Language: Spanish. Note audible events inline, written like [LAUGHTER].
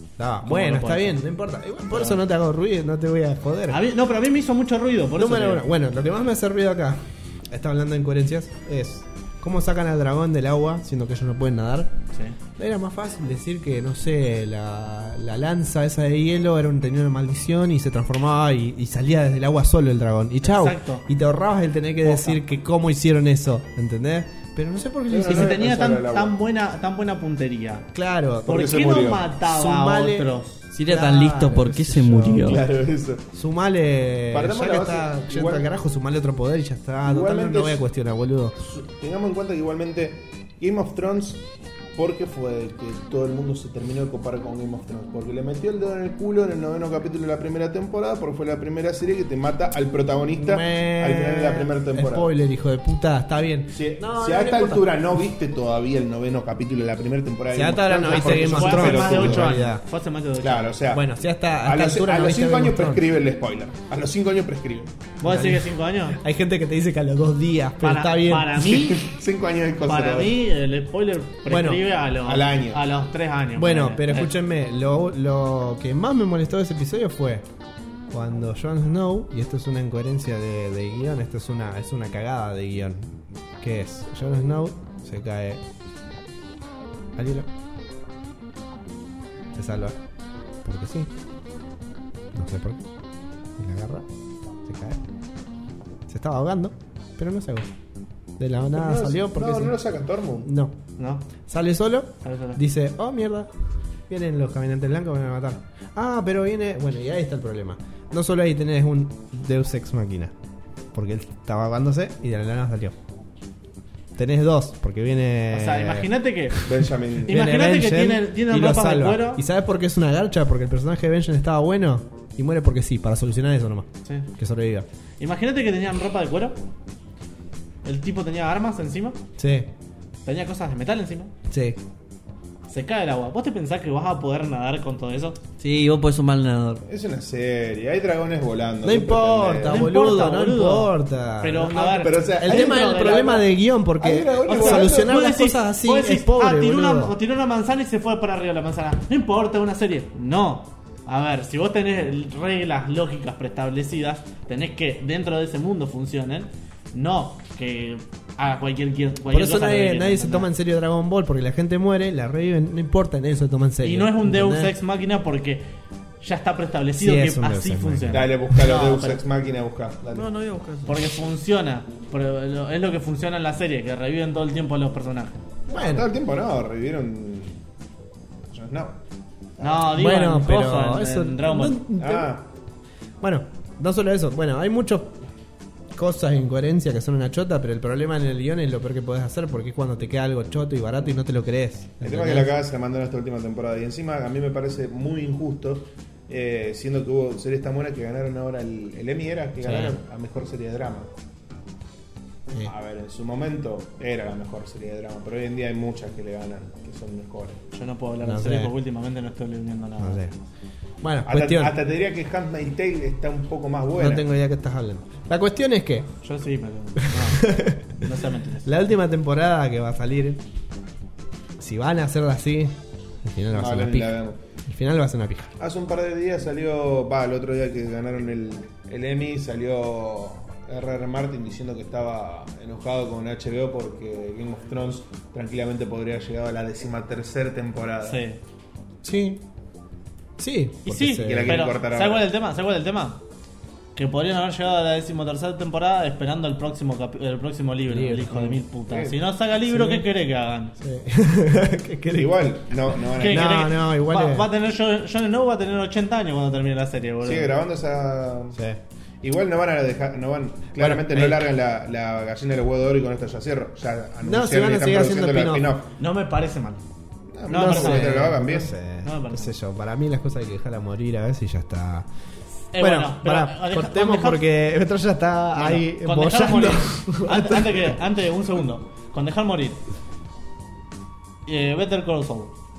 Ah, ¿Cómo bueno, no está puede bien, no importa. Igual por eso no te hago ruido, no te voy a joder. A mí- no, pero a mí me hizo mucho ruido, por eso. Número te- uno. Bueno, lo que más me ha servido acá, está hablando de incoherencias, es cómo sacan al dragón del agua, siendo que ellos no pueden nadar. Sí. Era más fácil decir que, no sé, la, la lanza esa de hielo era un, tenía una maldición y se transformaba y, y salía desde el agua solo el dragón. Y chau. Exacto. Y te ahorrabas el tener que decir que cómo hicieron eso, ¿entendés? Pero no sé por qué lo Pero Y no si hicieron. le tenía pensaba tan, el agua. tan, buena, tan buena puntería, Claro, ¿por Porque se qué no murió. mataba Sumale- a otros? Si era tan listo, ¿por qué qué sé se yo, murió? Claro, eso. sumale. Partamos Ya la que base- está yendo igual- al carajo, sumale otro poder y ya está. Total, no Igualmente lo voy a es- cuestionar, boludo. Tengamos en cuenta que igualmente Game of Thrones, ¿por qué fue que todo el mundo se terminó de copar con Game of Thrones? Porque le metió el dedo en el culo en el noveno capítulo de la primera temporada, porque fue la primera serie que te mata al protagonista Me- al final de la primera temporada. Spoiler, hijo de puta, está bien. Si, No, si no a le esta importa. altura no viste todavía el noveno capítulo de la primera temporada Si de a esta Game hora of no Thrones, viste es Game porque Fue of hace sos un más de 8 Thrones, en pelotudo. años. realidad. Fue hace más de 8 Claro, o años. sea, Bueno, si hasta a los, a los 5 cinco años prescribe el spoiler. A los 5 años prescribe. ¿Vos decís que 5 años? Hay gente que te dice que a los dos días, pero Para, está bien. para mí, [LAUGHS] [LAUGHS] 5 años de para conservador. mí el spoiler prescribe a, los, al año. a los 3 años. Bueno, ponele. pero Eh, escúchenme, lo, lo que más me molestó de ese episodio fue cuando Jon Snow, y esto es una incoherencia de, de guión, esto es una, es una cagada de guión. ¿Qué es? Jon Snow se cae al hilo. Se salva. Porque sí. No sé por qué. Y la agarra. Se cae. Se estaba ahogando, pero no se ahogó. De la nada No, Ah, salió porque no, sí. no lo saca Tormund. no. ¿No? Sale solo ¿Sabes ahora? Dice, oh mierda, vienen los caminantes blancos, me van a matar. Ah, pero viene. Bueno, y ahí está el problema. No solo ahí tenés un Deus Ex Máquina, porque él estaba ahogándose y de la nada salió. Tenés dos, porque viene. O sea, imagínate que. Benjamin. Y- imagínate que Benjen tiene- tiene y lo ropa de salva. cuero. ¿Y sabes por qué es una garcha? Porque el personaje de Benjen estaba bueno y muere porque sí, para solucionar eso nomás. Sí. Que sobreviva. Imagínate que tenían ropa de cuero. El tipo tenía armas encima. Sí, Tenía cosas de metal encima. sí. se cae el agua. ¿Vos te pensás que vas a poder nadar con todo eso? Sí, vos podés un mal nadador. Es una serie, hay dragones volando. No ¿qué importa, pretendés? No boludo, importa, no boludo. importa. Pero, No, a ver, pero, o sea, el hay tema un es el dragón- problema de guión, Hay porque dragones volando. solucionar Vos las decís- cosas así vos decís, es pobre, ah, tiró boludo. una, tiró una manzana y se fue para arriba la manzana. No importa, es una serie. No. A ver, si vos tenés reglas lógicas preestablecidas, tenés que dentro de ese mundo funcionen. No que hagas cualquier, cualquier Por eso cosa que nadie, quieras, nadie se ¿entendés? toma en serio Dragon Ball, porque la gente muere, la reviven, no importa, nadie se lo toma en serio. Y no es un Deus ¿entendés? Ex Máquina porque ya está preestablecido Sí, que es un Deus así Ex funciona. Dale, busca los No, Deus pero- Ex Máquina, busca. dale. no voy a buscar eso. Porque funciona. Pero lo- es lo que funciona en la serie, que reviven todo el tiempo a los personajes. Bueno. Todo el tiempo no, revivieron. Yo no. No, digo, Bueno, en, pero coso, en- eso. en Dragon Ball. no- Ah, Bueno, no solo eso. Bueno, hay muchas cosas en coherencia que son una chota, pero el problema en el guión es lo peor que podés hacer porque es cuando te queda algo choto y barato y no te lo crees. el tema es que la cagada se la mandaron esta última temporada. Y encima, a mí me parece muy injusto. eh, siendo que hubo series tan buenas que ganaron ahora el, el Emmy, era que Sí. ganaron a mejor serie de drama. Sí. A ver, en su momento era la mejor serie de drama, pero hoy en día hay muchas que le ganan, que son mejores. Yo no puedo hablar No de sé. series porque últimamente no estoy leyendo nada. No sé. Bueno, cuestión. Hasta, hasta te diría que Handmaid's Tale está un poco más buena. No tengo idea de qué estás hablando. La cuestión es que Yo sí, pero. [LAUGHS] No, no sea mentira. la última temporada que va a salir, si van a hacerla así, al final va a No, ser la- una la pija. vemos. Al final va a ser una pija. Hace un par de días salió, va, el otro día que ganaron el, el Emmy, salió R.R. Martin diciendo que estaba enojado con HBO porque Game of Thrones tranquilamente podría haber llegado a la decimatercer temporada. Sí. Sí. Sí. Y porque sí, se- [LAUGHS] que la quieren pero. cortar ¿Sabes ahora. cuál es el tema? ¿Sabes cuál es el tema? Que podrían haber llegado a la decimotercera temporada esperando el próximo capi- el próximo libro, Libro. el hijo de mil putas. Sí. Si no saca libro, ¿qué querés que hagan? ¿Qué querés? Igual, no, no van a- ¿Qué No, querés que- no, igual Va, es- va a tener Jon Jon Snow va a tener 80 años cuando termine la serie, boludo. Sigue grabando esa. Sí. Igual no van a dejar, no van, claramente eh. no largan la, la gallina del huevo de oro y con esto ya cierro. Ya No, se anunciaron van a que están seguir haciendo produciendo la spin-off. No me parece mal. spin-off. No, me sé, parece que lo hagan bien. No sé, No me qué parece. sé yo. Para mí las cosas hay que dejarla morir a ver si ya está. Eh, bueno, bueno, pero, pará, eh, deja- cortemos con dejar- porque Metro ya está No, no, ahí con dejar bollando. morir. [LAUGHS] Ant- antes, que, antes, un segundo. Con dejar morir. Eh, Better Call Saul.